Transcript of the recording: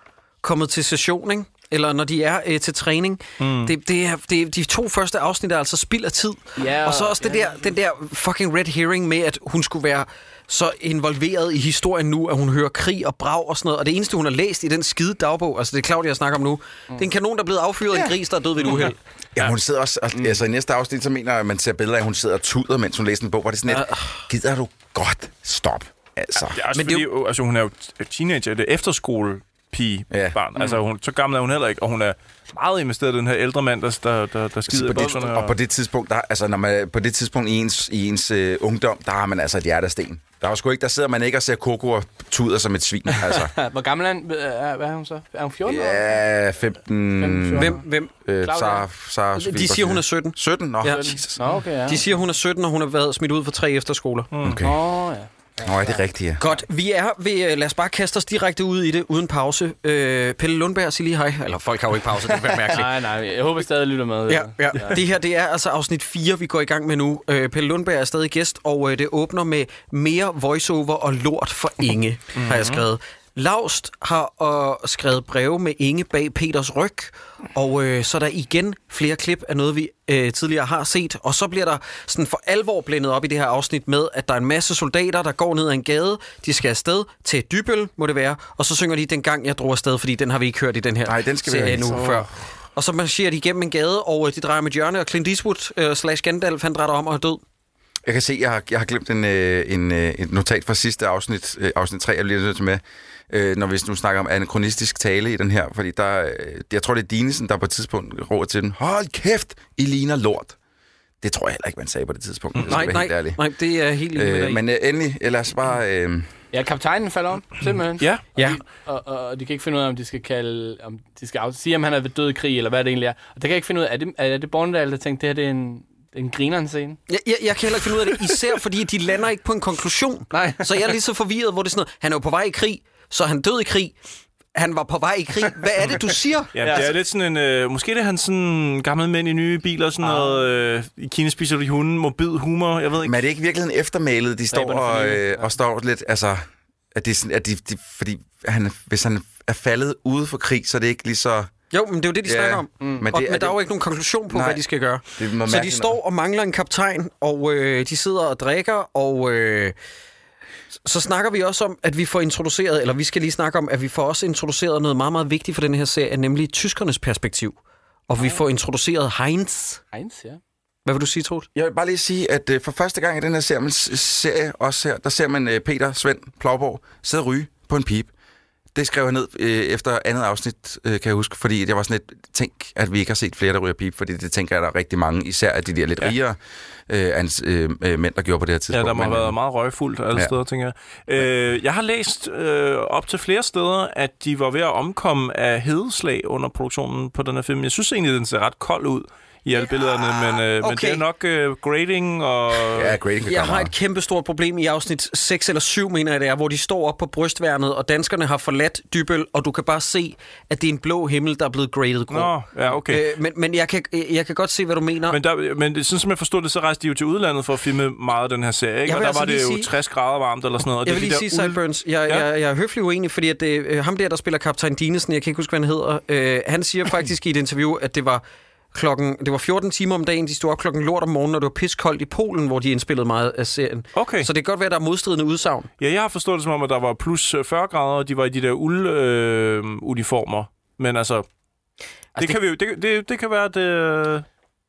kommet til session, ikke? Eller når de er øh, til træning. Mm. Det, det er, det de to første afsnit er altså spild af tid. Ja, og så også det ja. der, den der fucking red herring med, at hun skulle være så involveret i historien nu, at hun hører krig og brag og sådan noget. Og det eneste, hun har læst i den skide dagbog, altså det er Claudia, jeg snakker om nu, mm. det er en kanon, der er blevet affyret ja. en gris, der er død ved et uheld. Ja, hun sidder også, mm. altså i næste afsnit, så mener jeg, at man ser billeder af, at hun sidder og tuder, mens hun læser en bog, hvor det er sådan lidt, gider du godt stop? Altså. Det er også Men Men det er fordi, jo... altså, hun er jo teenager, det er efterskole pige Ja. barn. Altså, hun, så gammel er hun heller ikke, og hun er meget investeret i den her ældre mand, der, der, der, der skider i på bukserne. og på det tidspunkt, der, altså, når man, på det tidspunkt i ens, i ens øh, ungdom, der har man altså et hjerte af sten. Der er jo sgu ikke, der sidder man ikke og ser Coco og tuder som et svin. Altså. Hvor gammel er, han? Hvad er hun så? Er hun 14 år? Ja, 15... Hvem, hvem? Øh? Sara, Sara, De siger, hun er 17. 17? Nå, Ja. Jesus. Nå, okay, ja. De siger, hun er 17, og hun har været smidt ud for tre efterskoler. Mm. Okay. Åh, ja. Nå, er det rigtigt, ja. Godt, vi er ved, øh, lad os bare kaste os direkte ud i det, uden pause. Øh, Pelle Lundberg, sig lige hej. Eller folk har jo ikke pause, det være mærkeligt. Nej, nej, jeg håber I stadig lytter med. Ja, ja. Det her, det er altså afsnit 4, vi går i gang med nu. Øh, Pelle Lundberg er stadig gæst, og øh, det åbner med mere voiceover og lort for Inge, mm-hmm. har jeg skrevet. Laust har øh, skrevet breve med Inge bag Peters ryg, og øh, så er der igen flere klip af noget, vi øh, tidligere har set. Og så bliver der sådan for alvor blændet op i det her afsnit med, at der er en masse soldater, der går ned ad en gade. De skal afsted til Dybøl, må det være. Og så synger de Den gang jeg drog afsted, fordi den har vi ikke hørt i den her Nej, den skal vi serie høre. nu Så- før. Og så marcherer de igennem en gade, og øh, de drejer med hjørne, og Clint Eastwood øh, slash Gandalf, han drejer om og er død. Jeg kan se, jeg har, jeg har glemt en, øh, en, øh, et notat fra sidste afsnit, øh, afsnit 3, jeg bliver nødt til med, når vi nu snakker om anachronistisk tale i den her, fordi der, jeg tror, det er Dinesen, der på et tidspunkt råber til den, hold kæft, I ligner lort. Det tror jeg heller ikke, man sagde på det tidspunkt. jeg Nej, nej, helt nej, det er helt enig med dig Øh, men øh, endelig, lad os bare... Øh, Ja, kaptajnen falder om, simpelthen. Ja. Ja. Og, og, og de kan ikke finde ud af, om de skal kalde, om de skal af- sige, om han er ved død i krig, eller hvad det egentlig er. Og det kan jeg ikke finde ud af. Er det, er det Bornedal, der tænkte, det her det er en, en grineren scene? Jeg, jeg, jeg kan heller ikke finde ud af det, især fordi de lander ikke på en konklusion. Nej. Så jeg er lige så forvirret, hvor det er sådan noget, han er jo på vej i krig, så han død i krig. Han var på vej i krig. Hvad er det, du siger? Ja, det er lidt sådan en... Øh, måske det er han sådan gammel mænd i nye biler, sådan noget... Øh, I Kina spiser de hunden, morbid humor, jeg ved ikke. men er det ikke i virkeligheden eftermælet, de står og, øh, og står lidt, altså... At det er sådan, at de, de, fordi han, hvis han er faldet ude for krig, så er det ikke lige så... Jo, men det er jo det, de Ja, snakker om. mm. Men, og, det er men der er det- jo ikke nogen konklusion på, Nej. hvad de skal gøre. Er Så de står og mangler en kaptajn, og øh, de sidder og drikker, og øh, så snakker vi også om, at vi får introduceret, eller vi skal lige snakke om, at vi får også introduceret noget meget, meget vigtigt for den her serie, nemlig tyskernes perspektiv. Og vi får introduceret Heinz. Heinz, ja. Hvad vil du sige, Troels? Jeg vil bare lige sige, at øh, for første gang i den her serie, man, serie også her, der ser man øh, Peter Svend Plauborg sidde og ryge på en pip. Det skrev jeg ned øh, efter andet afsnit, øh, kan jeg huske, fordi jeg var sådan lidt, tænk, at vi ikke har set flere, der ryger pip, fordi det tænker jeg, der er rigtig mange, især af de der lidt Ja. rigere øh, ans, øh, øh, mænd, der gjorde på det her Ja, tidspunkt. der må have været meget røgfuldt alle Ja. ja. steder, tænker jeg. Øh, jeg har læst øh, op til flere steder, at de var ved at omkomme af hedeslag under produktionen på den her film. Jeg synes egentlig, den ser ret kold ud i alle billederne, men, øh, men okay. det er nok øh, grading og... Ja, grading kan Jeg har meget. et kæmpe stort problem i afsnit 6 eller 7, mener jeg det er, hvor de står op på brystværnet, og danskerne har forladt Dybøl, og du kan bare se, at det er en blå himmel, der er blevet gradet grå. Nå, ja, okay. Øh, men men jeg, kan, jeg kan godt se, hvad du mener. Men, der, men det- sådan som jeg forstod det, så rejste de jo til udlandet for at filme meget af den her serie, ikke? Og der altså var det jo sige- 60 grader varmt eller sådan noget. og Jeg det vil er lige de sige, Sideburns, jeg, Ja. jeg, jeg er høflig uenig, fordi at det, øh, ham der, der spiller kaptajn Dinesen, jeg kan ikke huske, hvad han hedder, øh, han siger faktisk i et interview, at det var klokken, det var 14 timer om dagen, de stod op klokken lort om morgenen, og det var piskoldt i Polen, hvor de indspillede meget af serien. Okay. Så det kan godt være, at der er modstridende udsagn. Ja, jeg har forstået det som om, at der var plus øh, 40 grader, og de var i de der uld-uniformer. Men altså, det, det- kan vi jo, det, det, det kan være, at det... øh,